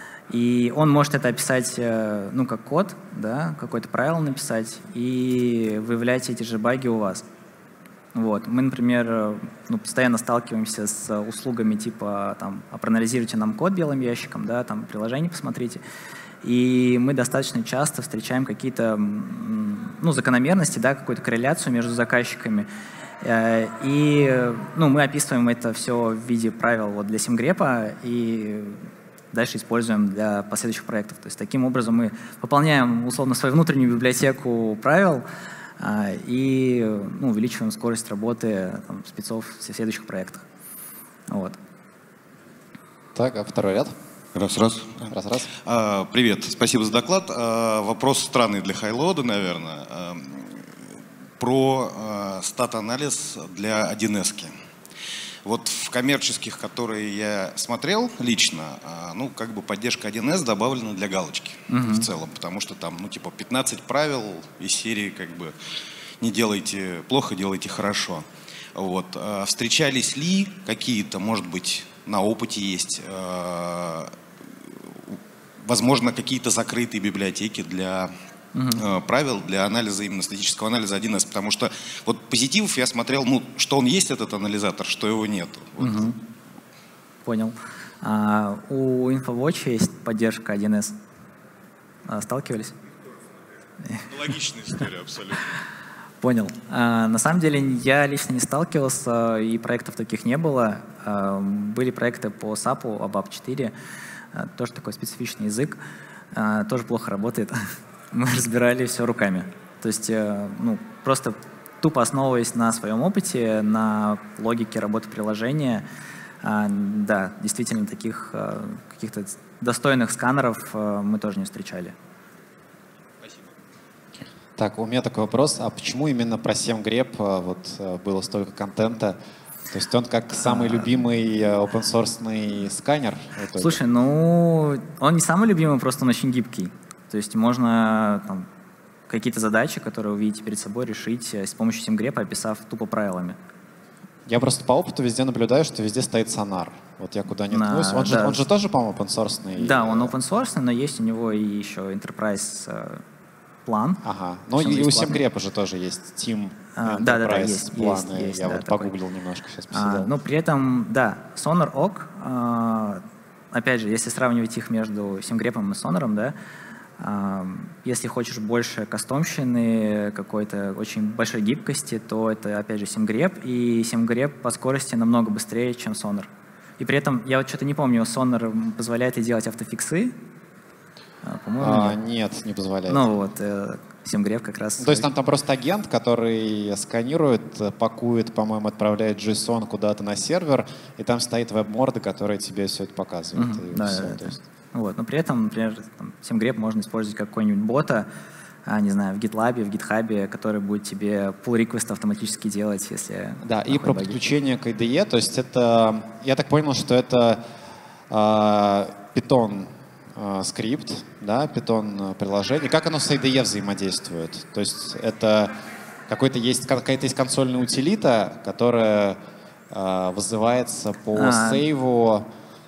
И он может это описать, э, ну, как код, да, какое-то правило написать, и выявлять эти же баги у вас. Вот. Мы, например, э, ну, постоянно сталкиваемся с услугами типа, там, а проанализируйте нам код белым ящиком, да, там, приложение посмотрите. И мы достаточно часто встречаем какие-то ну, закономерности, да, какую-то корреляцию между заказчиками. Э, и ну, мы описываем это все в виде правил вот, для Симгрепа, и дальше используем для последующих проектов. То есть таким образом мы пополняем условно свою внутреннюю библиотеку правил а, и ну, увеличиваем скорость работы там, спецов в следующих проектах. Вот. Так, а второй ряд? Раз, раз. Раз, раз. А, привет, спасибо за доклад. А, вопрос странный для Хайлода, наверное. А, про а, стат-анализ для 1С. -ки. Вот в коммерческих, которые я смотрел лично, а, ну, как бы поддержка 1С добавлена для галочки угу. в целом, потому что там, ну, типа 15 правил из серии, как бы, не делайте плохо, делайте хорошо. Вот. А встречались ли какие-то, может быть, на опыте есть, а, возможно, какие-то закрытые библиотеки для угу. правил для анализа, именно статического анализа 1С, потому что вот позитивов я смотрел, ну, что он есть, этот анализатор, что его нет. Вот. Угу. Понял. А, у InfoWatch есть поддержка 1С. А, сталкивались? Логичная история, абсолютно. Понял. А, на самом деле я лично не сталкивался, и проектов таких не было. А, были проекты по SAP, ABAP 4, а, тоже такой специфичный язык, а, тоже плохо работает. Мы разбирали все руками. То есть, э, ну, просто тупо основываясь на своем опыте, на логике работы приложения, а, да, действительно таких а, каких-то достойных сканеров а, мы тоже не встречали. Так, у меня такой вопрос. А почему именно про 7 греб а, вот, а, было столько контента? То есть он как самый любимый open source сканер? Слушай, ну, он не самый любимый, просто он очень гибкий. То есть можно там, какие-то задачи, которые вы видите перед собой, решить э, с помощью SimGrep, описав тупо правилами. Я просто по опыту везде наблюдаю, что везде стоит сонар. Вот я куда ни ткнусь. Он, же, да. он же тоже, по-моему, open source. Да, он open source, но есть у него и еще enterprise э, план. Ага. Ну и у. SimGrep же тоже есть Team А, да, да, да, есть, планы. есть, есть, я да, вот такой. погуглил немножко, сейчас А, посидел. но при этом, да, Sonar ок. а, опять же, если сравнивать их между SimGrep и Sonar, да, а, если хочешь больше кастомщины, какой-то очень большой гибкости, то это, опять же, SimGrep. И SimGrep по скорости намного быстрее, чем Sonar. И при этом, я вот что-то не помню, Sonar позволяет ли делать автофиксы? А, А, нет. нет, не позволяет. Ну вот, э, SimGrep как раз... То есть там, там просто агент, который сканирует, э, пакует, по-моему, отправляет JSON куда-то на сервер, и там стоит веб-морда, которая тебе все это показывает. И да, всё. да, да. Есть- Вот. Но при этом, например, там, SimGrep можно использовать как какой-нибудь бота, а, не знаю, в GitLab, в GitHub, который будет тебе pull request автоматически делать, если... Да, и про баги. подключение к IDE, то есть это, я так понял, что это а, Python а, скрипт, да, Python а, приложение. Как оно с IDE взаимодействует? То есть это какой-то есть, какая-то есть консольная утилита, которая а, вызывается по А, сейву.